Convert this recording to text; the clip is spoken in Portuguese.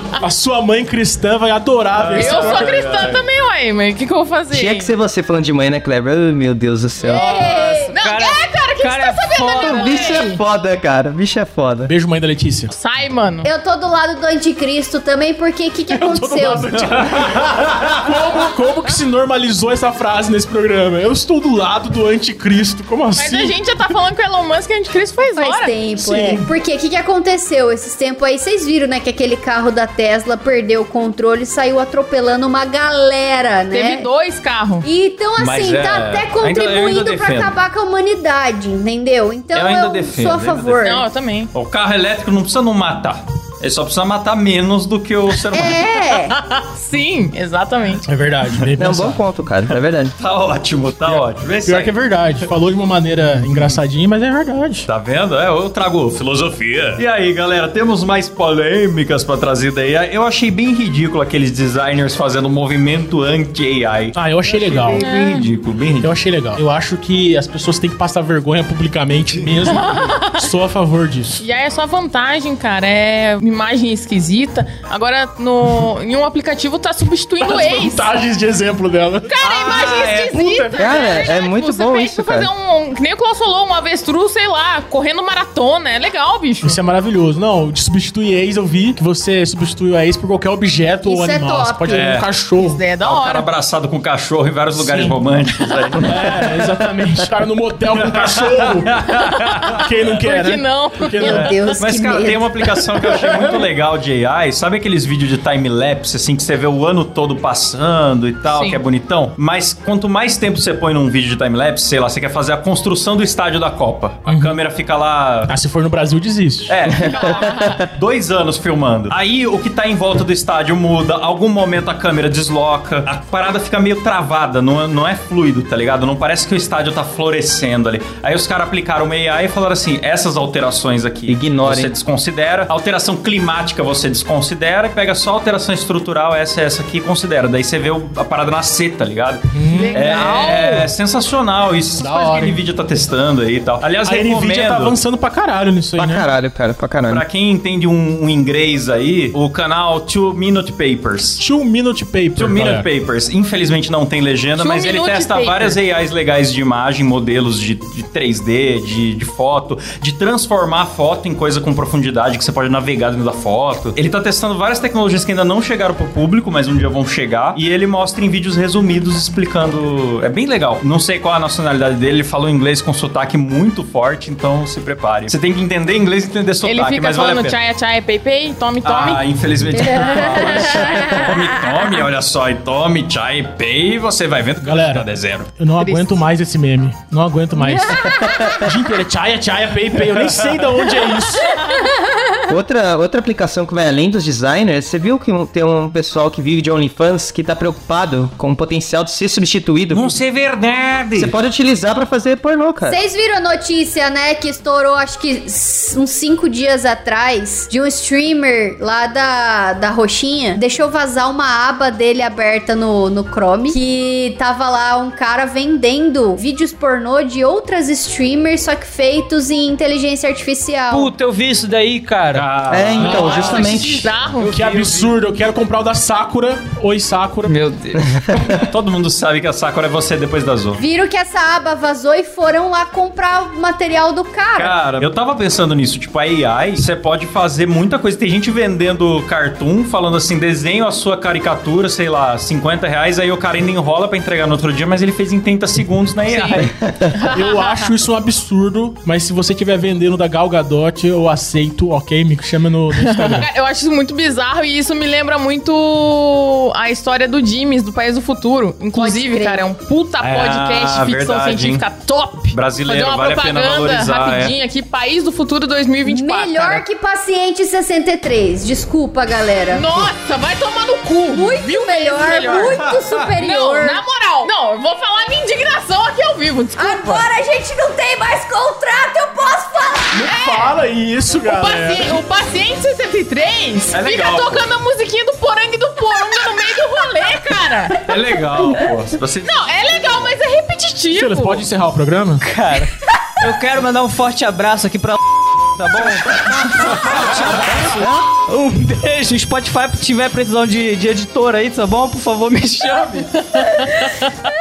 A sua mãe cristã vai adorar ver eu esse sou corte. cristã também, ué, mas o que, que eu vou fazer? Tinha que ser você falando de mãe, né, Kleber? Ai, meu Deus do céu. Não, é, cara, o que cara, você tá sabendo da foda. minha O mãe? bicho é foda, cara. O bicho é foda. Beijo, mãe da Letícia. Sai, mano. Eu tô do lado do anticristo também, porque o que, que aconteceu? Como, como que se normalizou essa frase nesse programa? Eu estou do lado do anticristo, como Mas assim? a gente já tá falando que o Elon Musk é anticristo faz, Faz hora. tempo, Sim. é. Porque o que, que aconteceu esses tempos aí? Vocês viram, né, que aquele carro da Tesla perdeu o controle e saiu atropelando uma galera, né? Teve dois carros. Então, Mas assim, é- tá até ainda- eu ainda contribuindo pra defendo. acabar com a humanidade, entendeu? Então Eu eu, ainda defendo, sou a ainda favor. Não, eu também. O carro elétrico não precisa não matar. Ele só precisa matar menos do que o ser humano. É, Sim, exatamente. É verdade, bem É um pensado. bom ponto, cara. É verdade. Tá ótimo, tá ótimo. É isso Pior aí. que é verdade. Falou de uma maneira engraçadinha, mas é verdade. Tá vendo? É, eu trago filosofia. E aí, galera, temos mais polêmicas pra trazer daí. Eu achei bem ridículo aqueles designers fazendo movimento anti-AI. Ah, eu achei legal. Bem ridículo, bem Eu ridículo. achei legal. Eu acho que as pessoas têm que passar vergonha publicamente mesmo. Sou a favor disso. E aí é só vantagem, cara. É uma imagem esquisita. Agora, no, em um aplicativo, tá substituindo o ex. Vantagens de exemplo dela. Cara, a imagem esquisita. Cara, é verdade. muito Você bom pede isso, pra fazer cara. Um, que nem o Klaus falou, um avestruz, sei lá, correndo maratona. É legal, bicho. Isso é maravilhoso. Não, de substituir ex, eu vi que você substituiu a ex por qualquer objeto ou Isso é animal. top. Você pode ter É. um cachorro. Isso daí é da O cara hora. abraçado com o cachorro em vários lugares Sim. românticos aí. É, exatamente. O cara no motel com um cachorro. Quem não quer, Por né? que não? Porque não. meu Deus, É. Mas, que cara, medo. tem uma aplicação que eu achei muito legal de AI. Sabe aqueles vídeos de time-lapse, assim, que você vê o ano todo passando e tal, Sim. que é bonitão? Mas quanto mais tempo você põe num vídeo de time-lapse, sei lá, você quer fazer a construção do estádio da Copa. A câmera fica lá... Ah, se for no Brasil, desiste. É, dois anos filmando. Aí o que tá em volta do estádio muda, algum momento a câmera desloca, a parada fica meio travada, não, é- não é fluido, tá ligado? Não parece que o estádio tá florescendo ali. Aí os caras aplicaram uma AI e falaram assim: essas alterações aqui Ignorem. você desconsidera, alteração climática você desconsidera, pega só a alteração estrutural, essa essa aqui e considera. Daí você vê o- a parada nascer, tá ligado? Hum. Legal. É, é sensacional isso. Da Faz hora, que a hein? NVIDIA tá testando aí e tal. Aliás, A Nvidia tá recomendo. avançando pra caralho nisso Pra aí, né? caralho, cara. Pra caralho. Pra quem entende um, um inglês aí, o canal Two Minute Papers. Two Minute Paper. Two Minute galera. Papers. Infelizmente não tem legenda, Two mas ele Minute testa Paper. várias AIs legais de imagem, modelos de, de 3D, de, de foto, de transformar a foto em coisa com profundidade que você pode navegar dentro da foto. Ele tá testando várias tecnologias que ainda não chegaram pro público, mas um dia vão chegar. E ele mostra em vídeos resumidos explicando. É bem legal. Não sei qual a nacionalidade dele, ele falou inglês com sotaque muito forte, então se prepare. Você tem que entender inglês e entender sotaque, Ele fica mas vale a falando pena. tchaia, tchaia, pei, pei, tome, tome. Ah, infelizmente não fala isso. Tome, tome, olha só, e tome, chai, pay, você vai vendo que Galera. tá zero. Eu não Triste. aguento mais esse meme. Não aguento mais. O dia inteiro é tchaia, tchaia, pei, pei. Eu nem sei de onde é isso. Outra, outra aplicação que vai além dos designers, você viu que um- tem um pessoal que vive de OnlyFans que tá preocupado com o potencial de ser substituído? Não ser verdade. Você pode utilizar pra fazer pornô, cara. Vocês viram a notícia, né, que estourou acho que s- uns cinco dias atrás de um streamer lá da, da Roxinha. Deixou vazar uma aba dele aberta no, no Chrome. Que tava lá um cara vendendo vídeos pornô de outras streamers, só que feitos em inteligência artificial. Puta, eu vi isso daí, cara. É, então, Ah, justamente. Bizarro. Que absurdo. Eu quero comprar o da Sakura. Oi, Sakura. Meu Deus. Todo mundo sabe que a Sakura é você depois da zona. Viram que essa aba vazou e foram lá comprar o material do cara. Cara, eu tava pensando nisso, tipo, a AI, você pode fazer muita coisa. Tem gente vendendo cartoon, falando assim, desenho a sua caricatura, sei lá, 50 reais, aí o cara ainda enrola pra entregar no outro dia, mas ele fez em 30 segundos na AI. Eu acho isso um absurdo. Mas se você estiver vendendo da Gal Gadot, eu aceito, ok? Me chama no, no Instagram. Tipo, Cara, Eu acho isso muito bizarro e isso me lembra muito a história do Jimes, do País do Futuro. Inclusive, crer. cara, é um puta É, podcast ficção verdade, hein? científica top. Brasileiro, Fazer uma vale a pena propaganda valorizar, é. rapidinha aqui, País do Futuro 2024. Melhor cara. que paciente 63. Desculpa, galera. Nossa, vai tomar no cu. Muito Mil vezes melhor, muito Não, superior. na moral. Não, eu vou falar minha indignação aqui ao vivo. Desculpa. Agora a gente não tem mais contrato, eu posso falar! Fala isso, O paciente, o paciente 63 É fica legal, pô. tocando a musiquinha do Porangue do Poronga no meio do rolê, cara. é legal, pô. Se Você... Não, é legal, mas é repetitivo. Silas, pode encerrar o programa? Cara, Ah. eu quero mandar um forte abraço aqui pra. Tá bom? Um beijo. Spotify, se tiver precisão de, de editor aí, tá bom? Por favor, me chame.